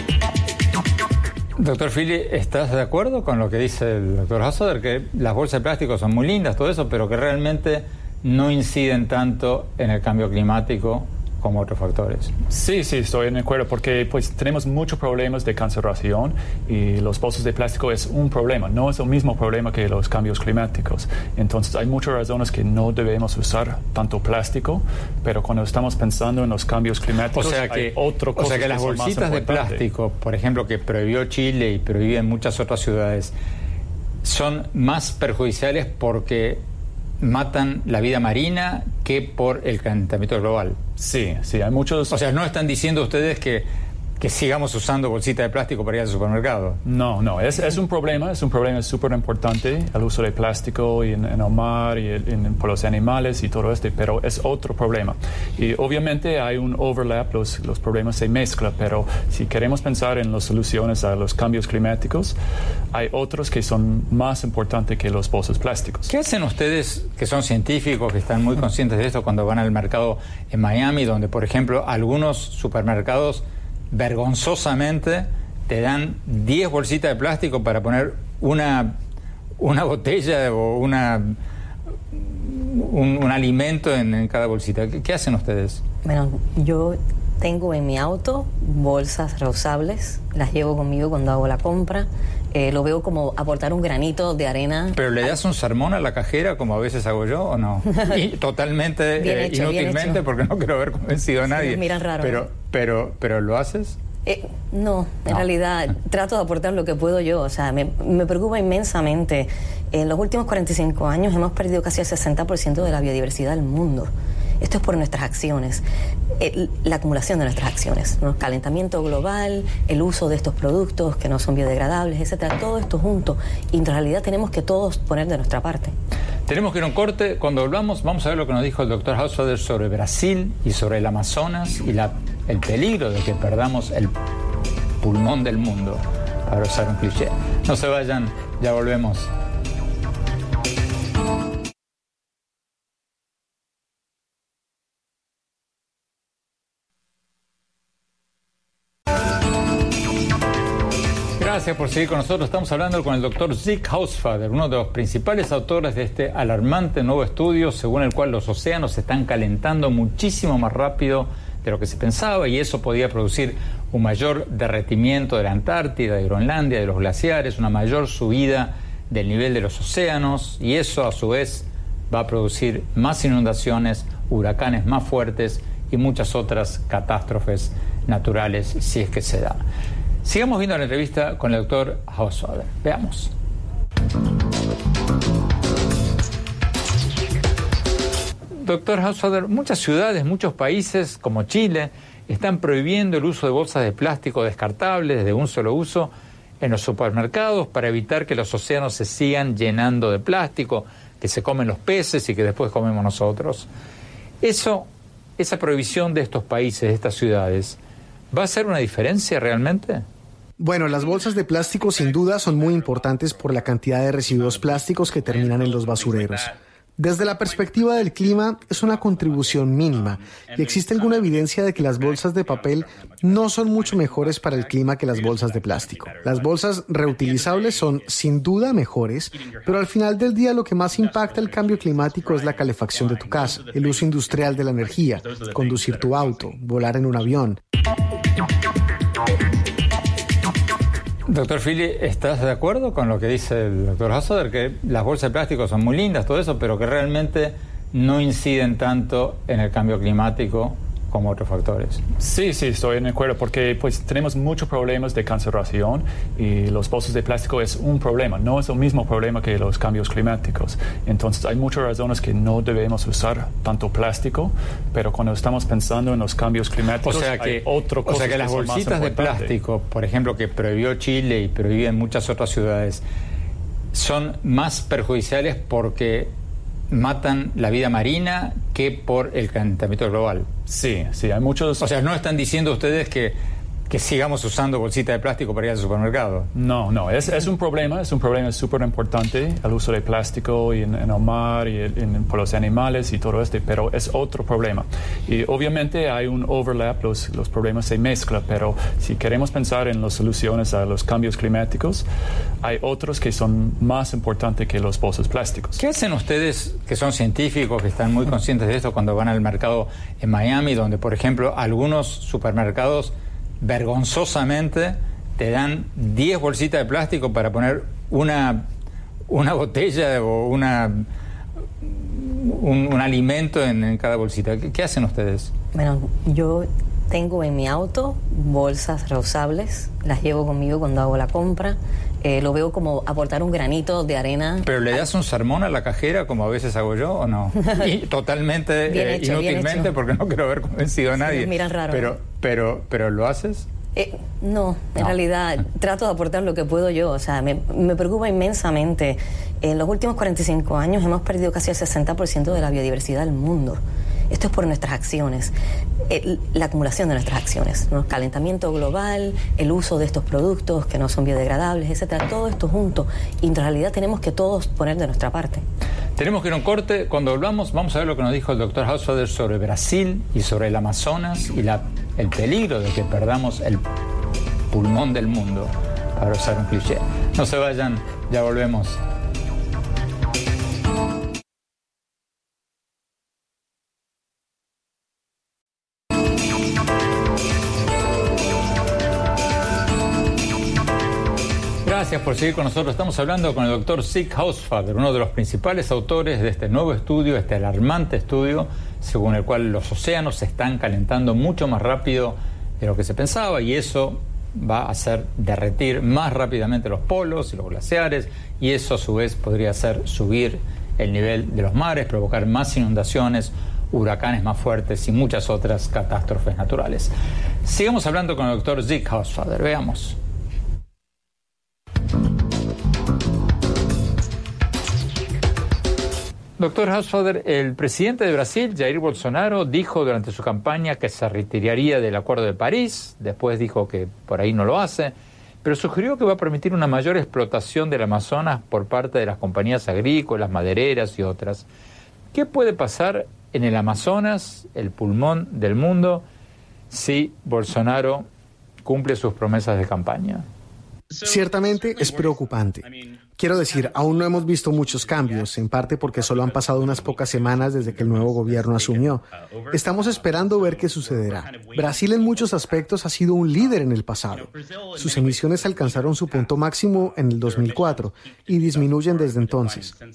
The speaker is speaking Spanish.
Doctor Philly, ¿estás de acuerdo con lo que dice el doctor Hassoder? Que las bolsas de plástico son muy lindas, todo eso, pero que realmente no inciden tanto en el cambio climático como otros factores. Sí, sí, estoy de acuerdo, porque pues tenemos muchos problemas de conservación y los bolsos de plástico es un problema, no es el mismo problema que los cambios climáticos. Entonces hay muchas razones que no debemos usar tanto plástico, pero cuando estamos pensando en los cambios climáticos, o sea que, hay otro O sea que, las bolsitas de plástico, por ejemplo, que prohibió Chile y prohíben muchas otras ciudades, son más perjudiciales porque matan la vida marina que por el calentamiento global. Sí, sí, hay muchos... O sea, no están diciendo ustedes que que sigamos usando bolsitas de plástico para ir al supermercado. No, no, es, es un problema, es un problema súper importante el uso de plástico en, en el mar y en, por los animales y todo esto, pero es otro problema. Y obviamente hay un overlap, los, los problemas se mezclan, pero si queremos pensar en las soluciones a los cambios climáticos, hay otros que son más importantes que los bolsos plásticos. ¿Qué hacen ustedes que son científicos, que están muy conscientes de esto cuando van al mercado en Miami, donde por ejemplo algunos supermercados vergonzosamente te dan 10 bolsitas de plástico para poner una, una botella o una, un, alimento en, cada bolsita. ¿Qué, hacen ustedes? Bueno, yo tengo en mi auto bolsas reusables, las llevo conmigo cuando hago la compra. Eh, lo veo como aportar un granito de arena. ¿Pero le das un sermón a la cajera como a veces hago yo o no? y totalmente eh, inútilmente porque no quiero haber convencido a nadie. miran raro. Pero, pero, pero ¿lo haces? Eh, no, en realidad trato de aportar lo que puedo yo. O sea, me, preocupa inmensamente. En los últimos 45 años hemos perdido casi el 60% de la biodiversidad del mundo. Esto es por nuestras acciones, la acumulación de nuestras acciones, ¿no? calentamiento global, el uso de estos productos que no son biodegradables, etcétera. Todo esto junto. Y en realidad tenemos que todos poner de nuestra parte. Tenemos que ir a un corte. Cuando volvamos, vamos a ver lo que nos dijo el doctor Hausfader sobre Brasil y sobre el Amazonas y la el peligro de que perdamos el pulmón del mundo, para usar un cliché. No se vayan, ya volvemos. Gracias por seguir con nosotros. Estamos hablando con el doctor Zig Hausfader, uno de los principales autores de este alarmante nuevo estudio según el cual los océanos se están calentando muchísimo más rápido de lo que se pensaba y eso podía producir un mayor derretimiento de la Antártida, de Groenlandia, de los glaciares, una mayor subida del nivel de los océanos y eso a su vez va a producir más inundaciones, huracanes más fuertes y muchas otras catástrofes naturales si es que se da. Sigamos viendo la entrevista con el doctor Hauswader. Veamos. Doctor Hausfader, muchas ciudades, muchos países como Chile están prohibiendo el uso de bolsas de plástico descartables de un solo uso en los supermercados para evitar que los océanos se sigan llenando de plástico, que se comen los peces y que después comemos nosotros. Eso, esa prohibición de estos países, de estas ciudades, ¿va a ser una diferencia realmente? Bueno, las bolsas de plástico sin duda son muy importantes por la cantidad de residuos plásticos que terminan en los basureros. Desde la perspectiva del clima, es una contribución mínima y existe alguna evidencia de que las bolsas de papel no son mucho mejores para el clima que las bolsas de plástico. Las bolsas reutilizables son sin duda mejores, pero al final del día lo que más impacta el cambio climático es la calefacción de tu casa, el uso industrial de la energía, conducir tu auto, volar en un avión. Doctor Philly, ¿estás de acuerdo con lo que dice el doctor Hassoder? Que las bolsas de plástico son muy lindas, todo eso, pero que realmente no inciden tanto en el cambio climático como otros factores. Sí, sí, estoy de acuerdo, porque pues tenemos muchos problemas de conservación y los bolsos de plástico es un problema, no es el mismo problema que los cambios climáticos. Entonces hay muchas razones que no debemos usar tanto plástico, pero cuando estamos pensando en los cambios climáticos o sea que, hay otro O sea que las bolsitas de plástico, por ejemplo, que prohibió Chile y prohíben muchas otras ciudades, son más perjudiciales porque matan la vida marina que por el calentamiento global. Sí, sí, hay muchos... O sea, no están diciendo ustedes que que sigamos usando bolsitas de plástico para ir al supermercado. No, no, es, es un problema, es un problema súper importante el uso de plástico en, en el mar y en, por los animales y todo esto, pero es otro problema. Y obviamente hay un overlap, los, los problemas se mezclan, pero si queremos pensar en las soluciones a los cambios climáticos, hay otros que son más importantes que los bolsos plásticos. ¿Qué hacen ustedes que son científicos, que están muy conscientes de esto cuando van al mercado en Miami, donde por ejemplo algunos supermercados vergonzosamente te dan 10 bolsitas de plástico para poner una, una botella o una, un, alimento en, cada bolsita. ¿Qué, hacen ustedes? Bueno, yo tengo en mi auto bolsas reusables, las llevo conmigo cuando hago la compra. Eh, lo veo como aportar un granito de arena. ¿Pero le das un sermón a la cajera como a veces hago yo o no? y totalmente eh, inútilmente porque no quiero haber convencido a nadie. miran raro. Pero, pero, pero ¿lo haces? Eh, no, en realidad trato de aportar lo que puedo yo. O sea, me, me, preocupa inmensamente. En los últimos 45 años hemos perdido casi el 60% de la biodiversidad del mundo. Esto es por nuestras acciones, la acumulación de nuestras acciones, ¿no? calentamiento global, el uso de estos productos que no son biodegradables, etcétera, todo esto junto. Y en realidad tenemos que todos poner de nuestra parte. Tenemos que ir a un corte. Cuando volvamos, vamos a ver lo que nos dijo el doctor Hausfader sobre Brasil y sobre el Amazonas y la, el peligro de que perdamos el pulmón del mundo, para usar un cliché. No se vayan, ya volvemos. Seguir con nosotros. Estamos hablando con el doctor Sig Hausfader, uno de los principales autores de este nuevo estudio, este alarmante estudio, según el cual los océanos se están calentando mucho más rápido de lo que se pensaba y eso va a hacer derretir más rápidamente los polos y los glaciares y eso a su vez podría hacer subir el nivel de los mares, provocar más inundaciones, huracanes más fuertes y muchas otras catástrofes naturales. Sigamos hablando con el doctor Zig Hausfader. Veamos. Doctor Hausfader, el presidente de Brasil, Jair Bolsonaro, dijo durante su campaña que se retiraría del Acuerdo de París, después dijo que por ahí no lo hace, pero sugirió que va a permitir una mayor explotación del Amazonas por parte de las compañías agrícolas, madereras y otras. ¿Qué puede pasar en el Amazonas, el pulmón del mundo, si Bolsonaro cumple sus promesas de campaña? Ciertamente es preocupante. Quiero decir, aún no hemos visto muchos cambios, en parte porque solo han pasado unas pocas semanas desde que el nuevo gobierno asumió. Estamos esperando ver qué sucederá. Brasil en muchos aspectos ha sido un líder en el pasado. Sus emisiones alcanzaron su punto máximo en el 2004 y disminuyen desde entonces.